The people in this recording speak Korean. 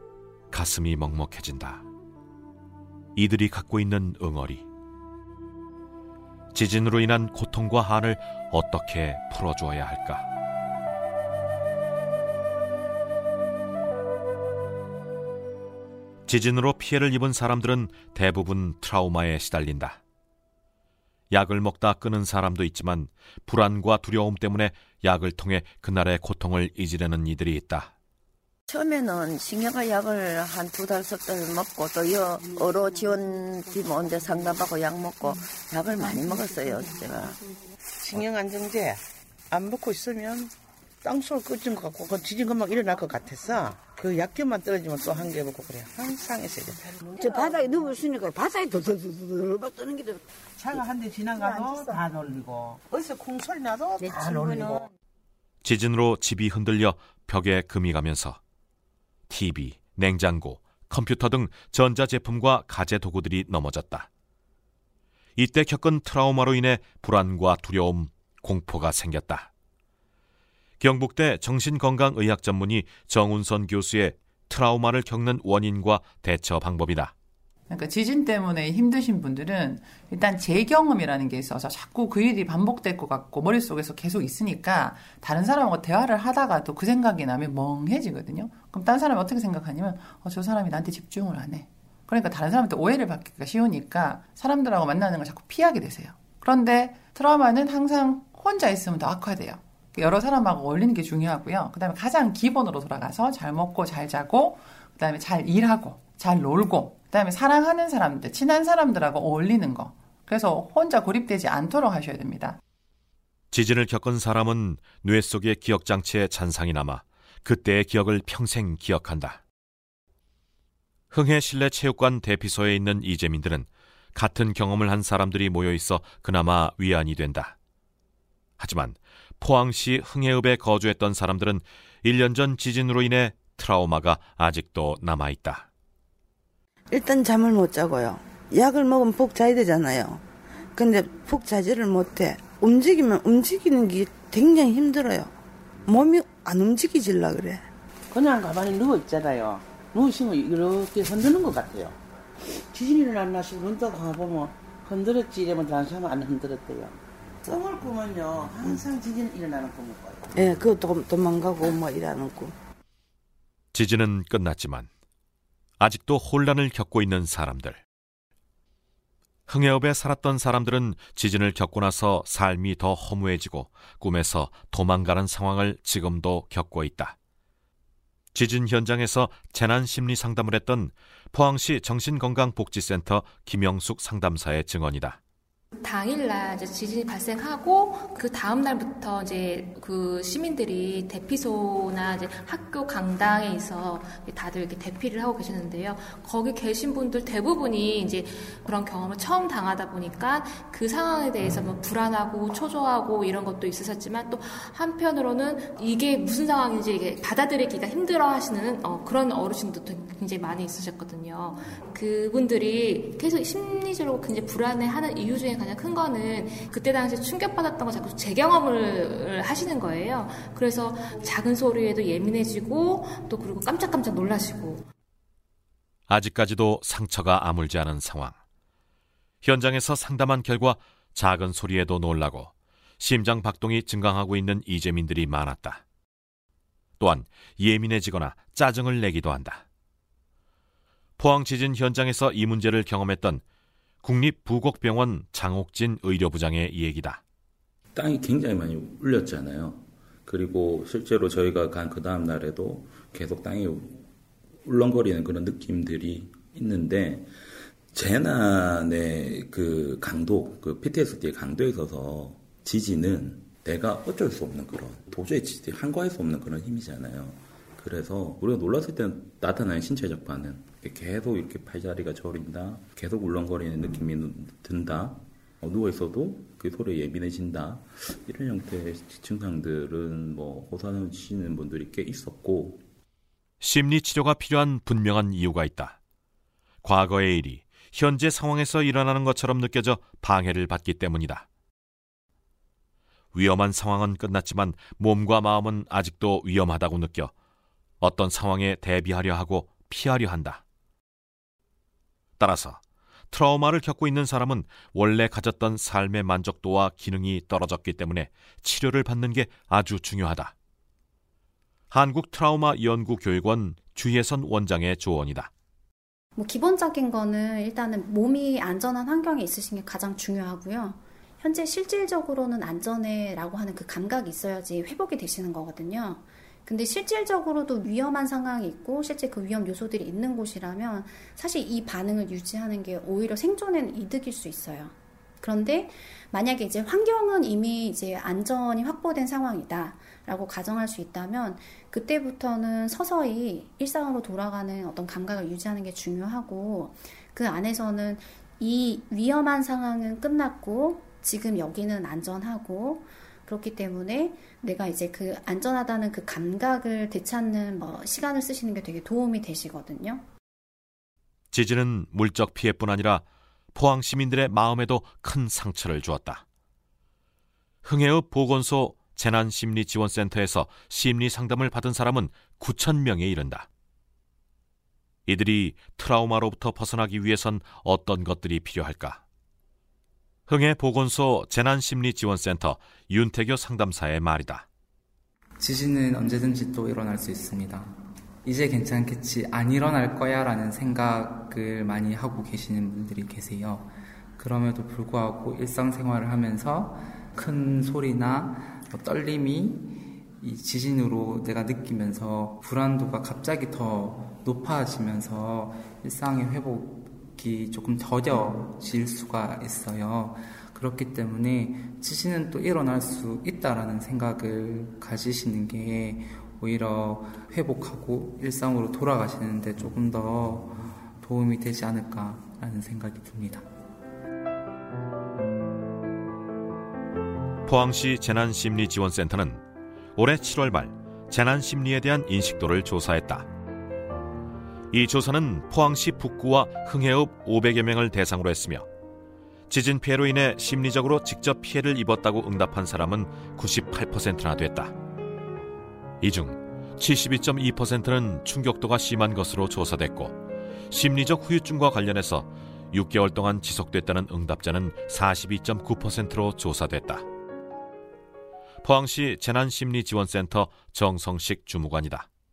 가슴이 먹먹해진다. 이들이 갖고 있는 응어리. 지진으로 인한 고통과 한을 어떻게 풀어주어야 할까? 지진으로 피해를 입은 사람들은 대부분 트라우마에 시달린다. 약을 먹다 끊은 사람도 있지만 불안과 두려움 때문에 약을 통해 그날의 고통을 잊으려는 이들이 있다. 처음에는 신경과 약을 한 두 달, 석 달 먹고 또 여, 어로 지원팀 온데 상담받고 약 먹고 약을 많이 먹었어요, 제가. 신경 안정제 안 먹고 있으면 땅속 꺼진 것 같고 그 지진 금방 일어날 것 같아서 그 약효만 떨어지면 또 한 개 먹고 그래 항상 했어요. 저 바닥에 누워있으니까 바닥에 더더더더 막 뜨는 게 차가 한 대 지나가도 다 놀리고 어디서 콩 소리 나도 다 놀리고 지진으로 집이 흔들려 벽에 금이 가면서 TV, 냉장고, 컴퓨터 등 전자제품과 가재 도구들이 넘어졌다. 이때 겪은 트라우마로 인해 불안과 두려움, 공포가 생겼다. 경북대 정신건강의학 전문의 정운선 교수의 트라우마를 겪는 원인과 대처 방법이다. 그러니까 지진 때문에 힘드신 분들은 일단 재경험이라는 게 있어서 자꾸 그 일이 반복될 것 같고 머릿속에서 계속 있으니까 다른 사람하고 대화를 하다가도 그 생각이 나면 멍해지거든요. 그럼 다른 사람이 어떻게 생각하냐면 어, 저 사람이 나한테 집중을 안 해. 그러니까 다른 사람한테 오해를 받기가 쉬우니까 사람들하고 만나는 걸 자꾸 피하게 되세요. 그런데 트라우마는 항상 혼자 있으면 더 악화돼요. 여러 사람하고 어울리는 게 중요하고요. 그 다음에 가장 기본으로 돌아가서 잘 먹고 잘 자고, 그 다음에 잘 일하고, 잘 놀고, 그 다음에 사랑하는 사람들, 친한 사람들하고 어울리는 거. 그래서 혼자 고립되지 않도록 하셔야 됩니다. 지진을 겪은 사람은 뇌 속의 기억 장치에 잔상이 남아 그때의 기억을 평생 기억한다. 흥해 실내 체육관 대피소에 있는 이재민들은 같은 경험을 한 사람들이 모여 있어 그나마 위안이 된다. 하지만 포항시 흥해읍에 거주했던 사람들은 1년 전 지진으로 인해 트라우마가 아직도 남아 있다. 일단 잠을 못 자고요. 약을 먹으면 푹 자야 되잖아요. 근데 푹 자지를 못해. 움직이면 움직이는 게 굉장히 힘들어요. 몸이 안 움직이질라 그래. 그냥 가만히 누워 있잖아요. 누우시면 이렇게 흔드는 것 같아요. 지진이 일어났나 싶고 눈떠 가보면 흔들었지 이러면 다른 사람은 안 흔들었대요. 꿈을 꾸면요 항상 지진 일어나는 꿈을 꿔요. 예, 그것도 도망가고 뭐 이러는 꿈. 지진은 끝났지만 아직도 혼란을 겪고 있는 사람들. 흥해읍에 살았던 사람들은 지진을 겪고 나서 삶이 더 허무해지고 꿈에서 도망가는 상황을 지금도 겪고 있다. 지진 현장에서 재난 심리 상담을 했던 포항시 정신건강복지센터 김영숙 상담사의 증언이다. 당일날 이제 지진이 발생하고 그 다음 날부터 이제 그 시민들이 대피소나 이제 학교 강당에 있어 다들 이렇게 대피를 하고 계셨는데요. 거기 계신 분들 대부분이 이제 그런 경험을 처음 당하다 보니까 그 상황에 대해서 뭐 불안하고 초조하고 이런 것도 있으셨지만 또 한편으로는 이게 무슨 상황인지 이게 받아들이기가 힘들어 하시는 어, 그런 어르신들도 굉장히 많이 있으셨거든요. 그분들이 계속 심리적으로 굉장히 불안해하는 이유 중에 가장 큰 거는 그때 당시 충격받았던 거 자꾸 재경험을 하시는 거예요. 그래서 작은 소리에도 예민해지고 또 그리고 깜짝깜짝 놀라시고. 아직까지도 상처가 아물지 않은 상황. 현장에서 상담한 결과 작은 소리에도 놀라고 심장 박동이 증강하고 있는 이재민들이 많았다. 또한 예민해지거나 짜증을 내기도 한다. 포항 지진 현장에서 이 문제를 경험했던 국립부곡병원 장옥진 의료부장의 얘기다. 땅이 굉장히 많이 울렸잖아요. 그리고 실제로 저희가 간 그 다음 날에도 계속 땅이 울렁거리는 그런 느낌들이 있는데 재난의 그 강도, 그 PTSD의 강도에 있어서 지진은 내가 어쩔 수 없는 그런 도저히 한거할 수 없는 그런 힘이잖아요. 그래서 우리가 놀랐을 때 나타나는 신체적 반응 계속 이렇게 팔다리가 저린다 계속 울렁거리는 느낌이 든다 어, 누워 있어도 그 소리에 예민해진다 이런 형태의 증상들은 뭐 호소하시는 분들이 꽤 있었고 심리 치료가 필요한 분명한 이유가 있다. 과거의 일이 현재 상황에서 일어나는 것처럼 느껴져 방해를 받기 때문이다. 위험한 상황은 끝났지만 몸과 마음은 아직도 위험하다고 느껴 어떤 상황에 대비하려 하고 피하려 한다. 따라서 트라우마를 겪고 있는 사람은 원래 가졌던 삶의 만족도와 기능이 떨어졌기 때문에 치료를 받는 게 아주 중요하다. 한국 트라우마 연구 교육원 주혜선 원장의 조언이다. 뭐 기본적인 거는 일단은 몸이 안전한 환경에 있으신 게 가장 중요하고요. 현재 실질적으로는 안전해라고 하는 그 감각이 있어야지 회복이 되시는 거거든요. 근데 실질적으로도 위험한 상황이 있고 실제 그 위험 요소들이 있는 곳이라면 사실 이 반응을 유지하는 게 오히려 생존에는 이득일 수 있어요. 그런데 만약에 이제 환경은 이미 이제 안전이 확보된 상황이다라고 가정할 수 있다면 그때부터는 서서히 일상으로 돌아가는 어떤 감각을 유지하는 게 중요하고 그 안에서는 이 위험한 상황은 끝났고 지금 여기는 안전하고 그렇기 때문에 내가 이제 그 안전하다는 그 감각을 되찾는 뭐 시간을 쓰시는 게 되게 도움이 되시거든요. 지진은 물적 피해뿐 아니라 포항 시민들의 마음에도 큰 상처를 주었다. 흥해읍 보건소 재난심리지원센터에서 심리 상담을 받은 사람은 9천 명에 이른다. 이들이 트라우마로부터 벗어나기 위해선 어떤 것들이 필요할까? 흥해 보건소 재난심리지원센터 윤태교 상담사의 말이다. 지진은 언제든지 또 일어날 수 있습니다. 이제 괜찮겠지, 안 일어날 거야 라는 생각을 많이 하고 계시는 분들이 계세요. 그럼에도 불구하고 일상생활을 하면서 큰 소리나 뭐 떨림이 이 지진으로 내가 느끼면서 불안도가 갑자기 더 높아지면서 일상의 회복 이 조금 더뎌질 수가 있어요. 그렇기 때문에 지진은 또 일어날 수 있다라는 생각을 가지시는 게 오히려 회복하고 일상으로 돌아가시는데 조금 더 도움이 되지 않을까라는 생각이 듭니다. 포항시 재난심리지원센터는 올해 7월 말 재난심리에 대한 인식도를 조사했다. 이 조사는 포항시 북구와 흥해읍 500여 명을 대상으로 했으며 지진 피해로 인해 심리적으로 직접 피해를 입었다고 응답한 사람은 98%나 됐다. 이 중 72.2%는 충격도가 심한 것으로 조사됐고 심리적 후유증과 관련해서 6개월 동안 지속됐다는 응답자는 42.9%로 조사됐다. 포항시 재난심리지원센터 정성식 주무관이다.